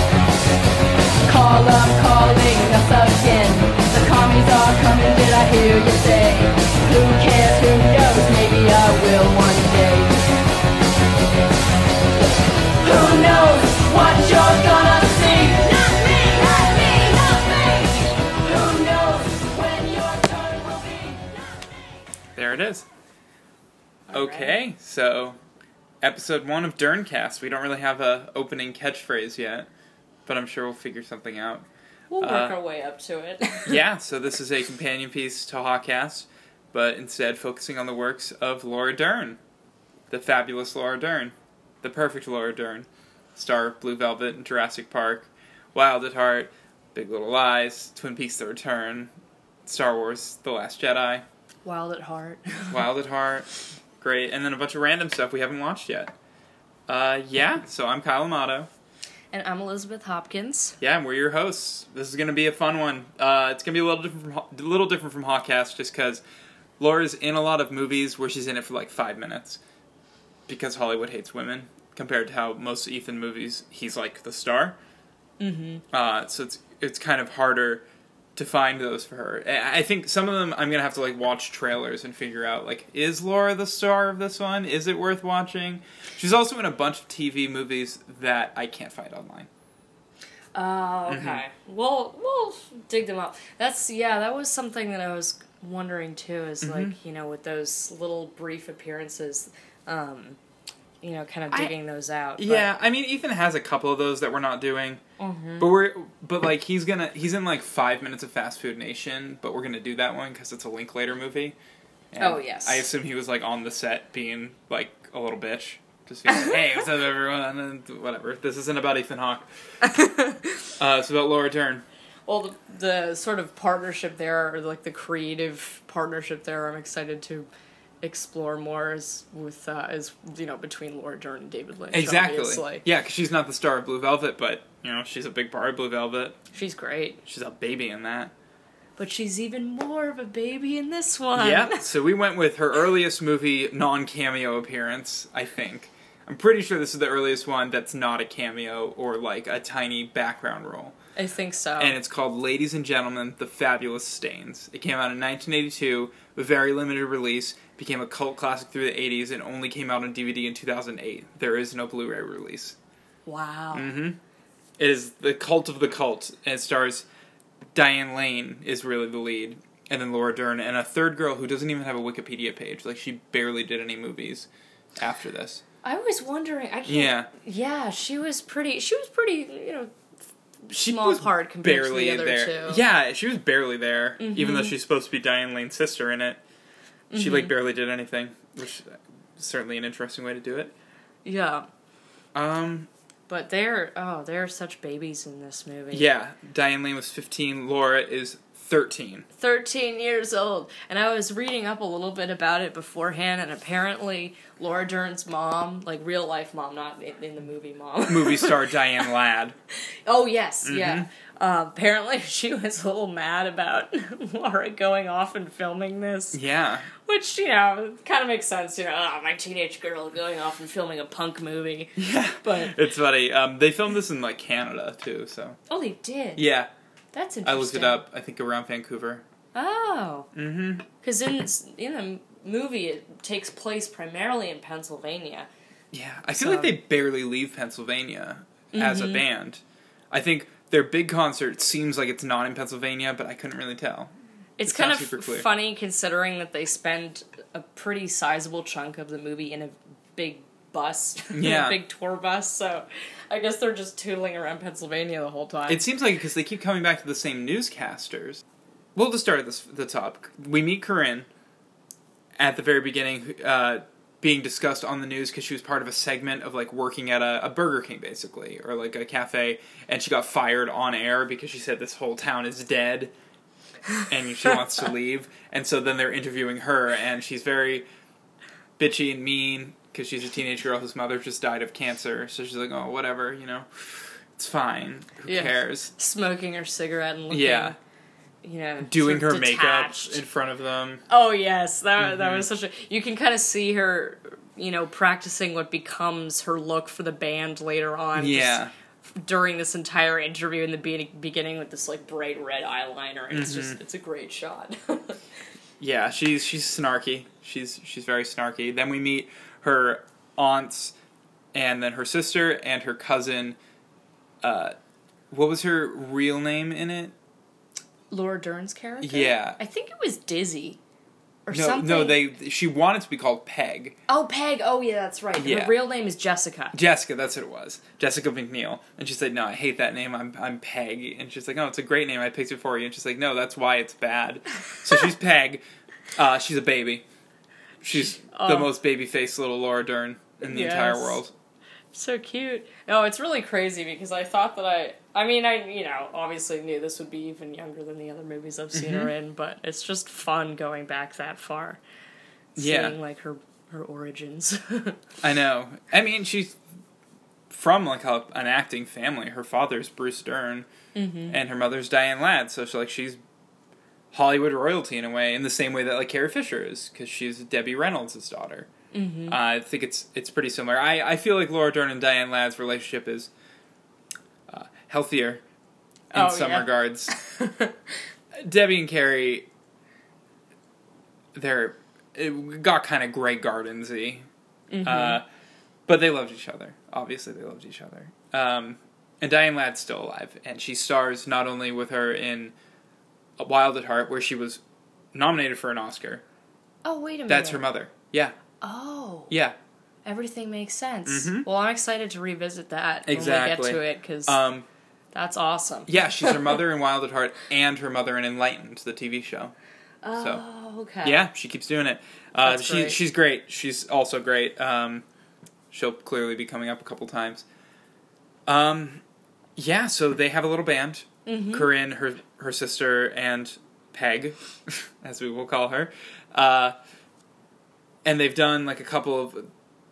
one day. Who knows what you're gonna see? Not me, not me, not me. Who knows when your turn will be? There it is. okay, so episode one of Derncast. We don't really have a opening catchphrase yet, but I'm sure we'll figure something out. We'll work Uh, our way up to it. Yeah, so this is a companion piece to Hawkcast, but instead focusing on the works of Laura Dern, the fabulous Laura Dern, the perfect Laura Dern, star of Blue Velvet and Jurassic Park, Wild at Heart, Big Little Lies, Twin Peaks: The Return, Star Wars: The Last Jedi. Wild at heart. Wild at Heart. Great. And then a bunch of random stuff we haven't watched yet. Uh, yeah, so I'm Kyle Amato. And I'm Elizabeth Hopkins. Yeah, and we're your hosts. This is going to be a fun one. Uh, it's going to be a little different from, Haw- a little different from Hawkcast just because Laura's in a lot of movies where she's in it for like five minutes because Hollywood hates women compared to how most Ethan movies, he's like the star. Mm-hmm. Uh, so it's, it's kind of harder to find those for her. I I think some of them I'm going to have to like watch trailers and figure out like, is Laura the star of this one? Is it worth watching? She's also in a bunch of TV movies that I can't find online. Oh, Mm-hmm. okay. We'll we'll dig them up. That's yeah. That was something that I was wondering too. Is Mm-hmm. like you know with those little brief appearances, um, you know, kind of I- digging those out. but- Yeah, I mean Ethan has a couple of those that we're not doing. Mm-hmm. But we're but like he's going to he's in like 5 minutes of Fast Food Nation, but we're going to do that one cuz it's a Linklater movie. And Oh, yes. I assume he was like on the set being like a little bitch. Just being like, "Hey, what's up everyone?" and whatever. This isn't about Ethan Hawke. Uh, it's about Laura Dern. well, the, the sort of partnership there, or like the creative partnership there, I'm excited to explore more is with uh, is you know between Laura Dern and David Lynch. Exactly. Obviously. Yeah, cuz she's not the star of Blue Velvet, but you know, she's a big part of Blue Velvet. She's great. She's a baby in that. But she's even more of a baby in this one. Yeah, so we went with her earliest movie non cameo appearance, I think. I'm pretty sure this is the earliest one that's not a cameo or like a tiny background role. I think so. And it's called Ladies and Gentlemen, The Fabulous Stains. It came out in 1982 with very limited release, became a cult classic through the 80s, and only came out on DVD in 2008. There is no Blu ray release. wow. Mm-hmm. It is the cult of the cult, and it stars Diane Lane is really the lead, and then Laura Dern and a third girl who doesn't even have a Wikipedia page. Like she barely did any movies after this. I was wondering. I can't, Yeah, Yeah, she was pretty. She was pretty. You know, she Small was part compared to the other there. two. Mm-hmm. Yeah, she was barely there, even though she's supposed to be Diane Lane's sister in it. She like barely did anything, which is certainly an interesting way to do it. yeah. Um, But they're oh, they're such babies in this movie. yeah, Diane Lane was 15. Laura is 13. thirteen years old. And I was reading up a little bit about it beforehand, and apparently Laura Dern's mom, like real life mom, not in, in the movie mom. Movie star Diane Ladd. Oh yes, yeah. Mm-hmm. Uh, apparently she was a little mad about Laura going off and filming this. Yeah. Which, you know, kind of makes sense, you know, oh, my teenage girl going off and filming a punk movie. Yeah. But, It's funny. Um, they filmed this in like Canada too, so oh, they did. yeah. That's interesting. I looked it up. I think around Vancouver. Oh. Mm-hmm. Because in, this- in the movie, it takes place primarily in Pennsylvania. Yeah, I Mm-hmm. feel So- like they barely leave Pennsylvania as a band. I think their big concert seems like it's not in Pennsylvania, but I couldn't really tell. It's, It's kind not of super clear. funny considering that they spend a pretty sizable chunk of the movie in a big bus, Yeah. a big tour bus, so I guess they're just tootling around Pennsylvania the whole time. It seems like because they keep coming back to the same newscasters. We'll just start at this, the top. We meet Corinne at the very beginning, uh, being discussed on the news because she was part of a segment of like working at a, a Burger King, basically, or like a cafe, and she got fired on air because she said this whole town is dead, and she wants to leave. And so then they're interviewing her, and she's very bitchy and mean because she's a teenage girl whose mother just died of cancer. So she's like, oh, whatever, you know. It's fine. Who Yeah. cares? Smoking her cigarette and looking, Yeah. you know, doing sort her of detached. makeup in front of them. Oh yes, that that Mm-hmm. was such a. You can kind of see her, you know, practicing what becomes her look for the band later on. just Yeah. during this entire interview Mm-hmm. in the be- beginning with this like bright red eyeliner, and it's just it's a great shot. Yeah, she's she's snarky. She's she's very snarky. Then we meet her aunts, and then her sister and her cousin. Uh, what was her real name in it? Laura Dern's character. Yeah. I think it was Dizzy, or no, something. no, they. She wanted to be called Peg. Oh, Peg. Oh, yeah, that's right. Yeah. Her real name is Jessica. Jessica, that's what it was. Jessica McNeil, and she said, "No, I hate that name. I'm I'm Peg." And she's like, "Oh, it's a great name. I picked it for you." And she's like, "No, that's why it's bad." So she's Peg. Uh, she's a baby. She's the Oh. most baby-faced little Laura Dern in the Yes. entire world. So cute. No, it's really crazy because I thought that I. I mean, I you know obviously knew this would be even younger than the other movies I've seen her Mm-hmm. in, but it's just fun going back that far. Yeah. Seeing like her her origins. I know. I mean, she's from like a, an acting family. Her father's Bruce Dern, Mm-hmm. and her mother's Diane Ladd. So she like she's Hollywood royalty in a way, in the same way that like Carrie Fisher is, because she's Debbie Reynolds' daughter. Mm-hmm. Uh, I think it's it's pretty similar. I I feel like Laura Dern and Diane Ladd's relationship is uh, healthier in Oh, some yeah. regards. Debbie and Carrie, they're it got kind of Grey Gardensy, uh, but they loved each other. Obviously, they loved each other. Um, and Diane Ladd's still alive, and she stars not only with her in Wild at Heart, where she was nominated for an Oscar. oh wait a minute. That's her mother. Yeah, Oh, yeah. everything makes sense. Mhm. Well, I'm excited to revisit that Exactly. when we get to it because Um, that's awesome. yeah, she's her mother in Wild at Heart and her mother in Enlightened, the TV show. Oh, okay. Yeah, she keeps doing it. Uh, That's she, great. She's great. She's also great. Um, she'll clearly be coming up a couple times. Um, yeah, so they have a little band. Mm-hmm. Corinne, her her sister, and Peg, as we will call her. Uh, and they've done like a couple of.